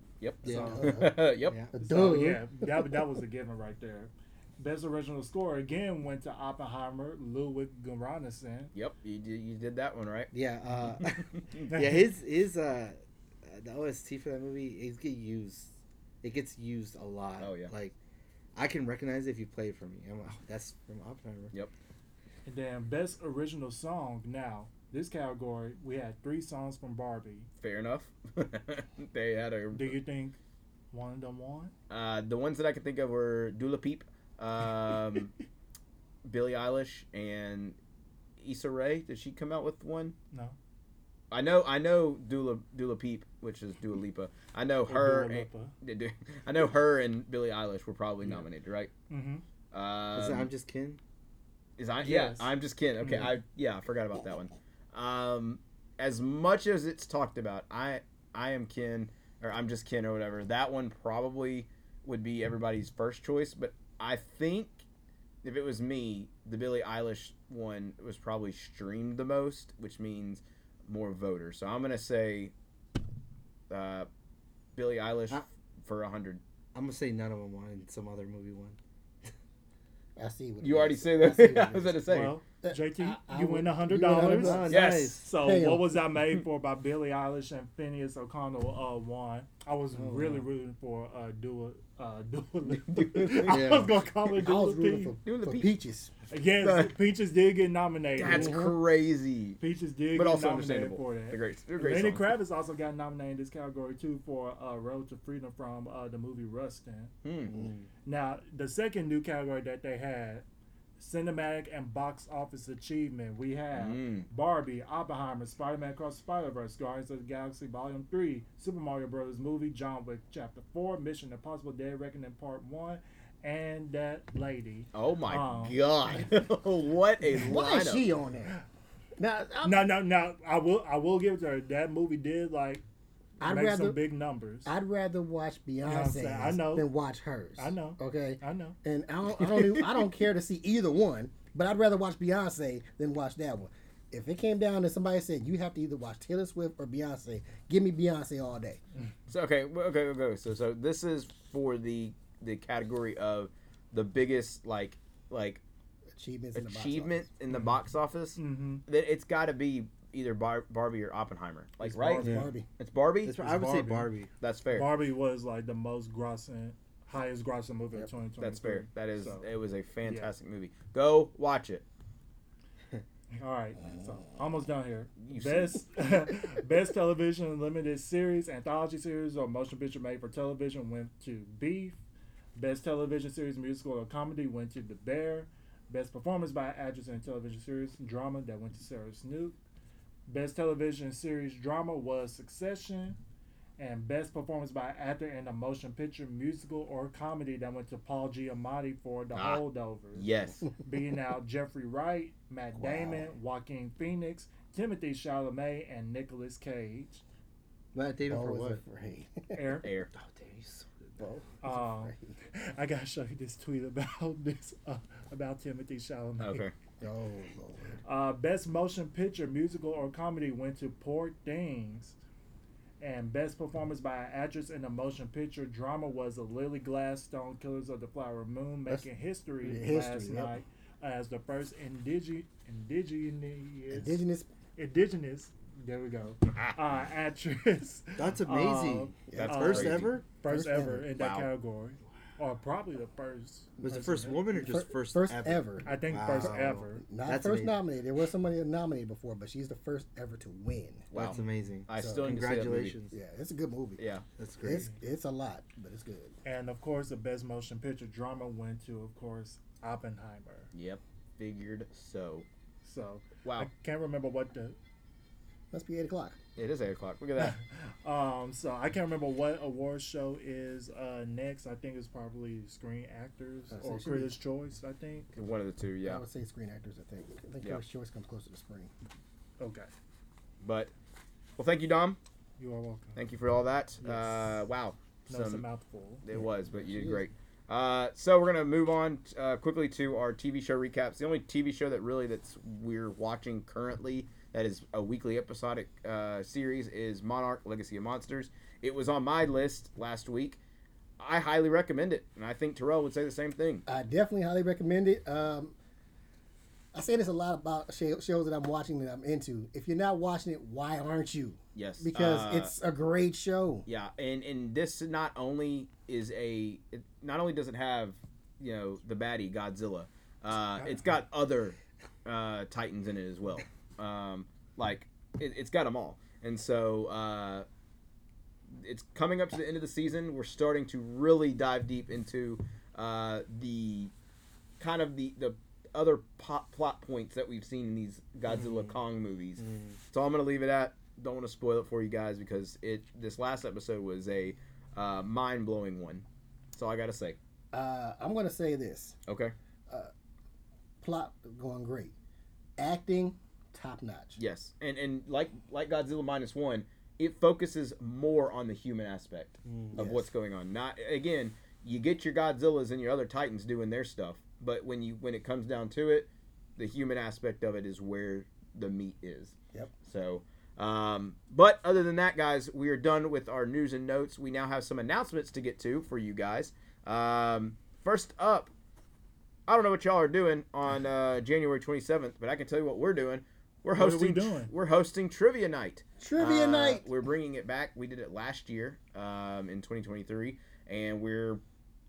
yep, Yeah. yep, Yeah. So, Duh. yeah, that, that was a given right there. Best original score again went to Oppenheimer, Ludwig Göransson. yep. You did, you did that one right. Yeah, uh, yeah. His his uh, the OST for that movie it get used. It gets used a lot. Oh, yeah. Like, I can recognize it if you play it for me. I'm like, oh, that's from Oppenheimer. And then best original song. Now this category we had three songs from Barbie. Fair enough. they had a Do you think one of them won? uh, the ones that I could think of were Dula Peep, um, Billie Eilish, and Issa Rae. Did she come out with one? No. I know, I know Dula Dula Peep, which is Dua Lipa. I know her. and- I know her and Billie Eilish were probably nominated, right? Mm-hmm. Is it I'm Um, just kidding. is I, Yes. Yeah, I'm just kidding. Okay, Mhm. I yeah, I forgot about that one. Um, as much as it's talked about, I I am Ken or I'm Just Ken or whatever, that one probably would be everybody's first choice. But I think if it was me, the Billie Eilish one was probably streamed the most, which means more voters. So I'm gonna say uh, Billie Eilish I- for a hundred. I'm gonna say none of them won. Some other movie won. I see. What it You already is. said I see what that. it I was is. gonna say. Well, Uh, JT, I- I you would- win a hundred you win dollars. Oh, $100. Yes. nice. So Damn. what was I made for by Billie Eilish and Phineas O'Connell? Uh, won. I was Oh, really rooting for uh, Dua. Uh, Dua Lipa. I Yeah. was gonna call it I Dua was rooting Lipa. Do for, the for peach. peaches. Yes, Peaches did get nominated. That's crazy. Peaches did But get also nominated understandable. for that. They're great. They're great. Lenny songs. Kravitz also got nominated in this category too for uh, "Road to Freedom" from uh, the movie Rustin. Hmm. Now, the second new category that they had, cinematic and box office achievement, we have Mm. Barbie, Oppenheimer, Spider-Man Across the Spider-Verse, Guardians of the Galaxy Volume 3, Super Mario Brothers movie, John Wick Chapter 4, Mission Impossible Dead Reckoning Part 1, and That Lady. Oh my Um, god! what a Why is lineup! she on there? Now, I'm, No, no, no. I will I will give it to her. That movie did like I'd make rather- some big numbers. I, I'd rather watch I'm Beyonce saying? I know. than watch hers. I know. Okay. know. And I don't, I don't, even- I don't care to see either one, but I'd rather watch Beyonce than watch that one. If it came down and somebody said you have to either watch Taylor Swift or Beyonce, give me Beyonce all day. So okay, well, okay, okay. So so this is for the the category of the biggest like like Achievements in the box achievement in the box office. Mm-hmm. Then it's got to be either Bar- Barbie or Oppenheimer. Like It's right? office. Yeah. Barbie. It's Barbie. That's right. I would say Barbie. That's fair. Barbie was like the most grossing highest grossing movie of 2020. That's fair. That is. So- It was a fantastic movie. Go watch it. All right, so almost done here. You best best television limited series, anthology series, or motion picture made for television went to Beef. Best television series, musical or comedy went to The Bear. Best performance by actress in a television series drama that went to Sarah Snook. Best television series drama was Succession, and best performance by actor in a motion picture, musical or comedy that went to Paul Giamatti for The Ah, Holdovers Yes. being out Jeffrey Wright, Matt Damon, Joaquin Phoenix, Timothy Chalamet, and Nicolas Cage. Matt Damon Oh, for Always what? afraid. Eric, Air. Oh, damn, he's so good. Always um, afraid. I gotta show you this tweet about this uh, about Timothy Chalamet. Okay. Oh lord. Uh, best motion picture, musical or comedy went to Poor Things, and best performance by an actress in a motion picture drama was a Lily Gladstone, Killers of the Flower Moon, That's- making history, Yeah, history, last yep. night as the first indige- indigenous Indigenous. indigenous. There we go. Uh, actress. That's amazing. Um, That's First crazy. ever? First First ever ever. in that Wow. category, or probably the first. Was the person first that- woman or just Fir- first, first ever? ever. I think Wow. first ever. Not That's first amazing. nominated. There was somebody nominated before, but she's the first ever to win. Wow. That's amazing. I So, still need to see that movie. Congratulations. Yeah, it's a good movie. Yeah. That's great. It's it's a lot, but it's good. And of course, the best motion picture drama went to, of course, Oppenheimer. Yep. Figured so. So Wow. I can't remember what the. Must be eight o'clock. It is eight o'clock. Look at that. Um, so I can't remember what award show is uh, next. I think it's probably Screen Actors Uh, so or it should be- Critics' Choice. I think. One of the two. Yeah. I would say screen actors. I think. I think Yeah. First Choice comes closer to spring. Okay, But well, thank you, Dom. you are welcome. Thank you for all that. Yes. Uh, wow. No, it's a Some- mouthful. It was, but you did Jeez. great. Uh, so we're gonna move on uh, quickly to our TV show recaps. The only TV show that really that's we're watching currently that is a weekly episodic uh, series is Monarch: Legacy of Monsters. It was on my list last week. I highly recommend it, and I think Terrell would say the same thing. I definitely highly recommend it. Um, I say this a lot about sh- shows that I'm watching that I'm into. If you're not watching it, why aren't you? Yes, Because uh, it's a great show. Yeah, and and this not only is a it not only does it have you know the baddie Godzilla, uh, it's got other uh, titans in it as well. Um, like it, it's got them all, and so uh, it's coming up to the end of the season. We're starting to really dive deep into uh, the kind of the the other pop plot points that we've seen in these Godzilla Mm-hmm. Kong movies. So I'm gonna leave it at. Don't want to spoil it for you guys because it this last episode was a uh, mind blowing one. That's all I gotta say. Uh, I'm gonna say this: Okay. plot going great, acting top notch. Yes. And and like like Godzilla minus one, it focuses more on the human aspect of Mm. yes. what's going on. Not again, you get your Godzillas and your other Titans doing their stuff, but when you when it comes down to it, the human aspect of it is where the meat is. Yep. So, um, but other than that, guys, we are done with our news and notes. We now have some announcements to get to for you guys. Um, first up, I don't know what y'all are doing on uh, January 27th, but I can tell you what we're doing. We're What are we hosting. doing? We're hosting trivia night. Trivia Uh, night. We're bringing it back. We did it last year um, in 2023, and we're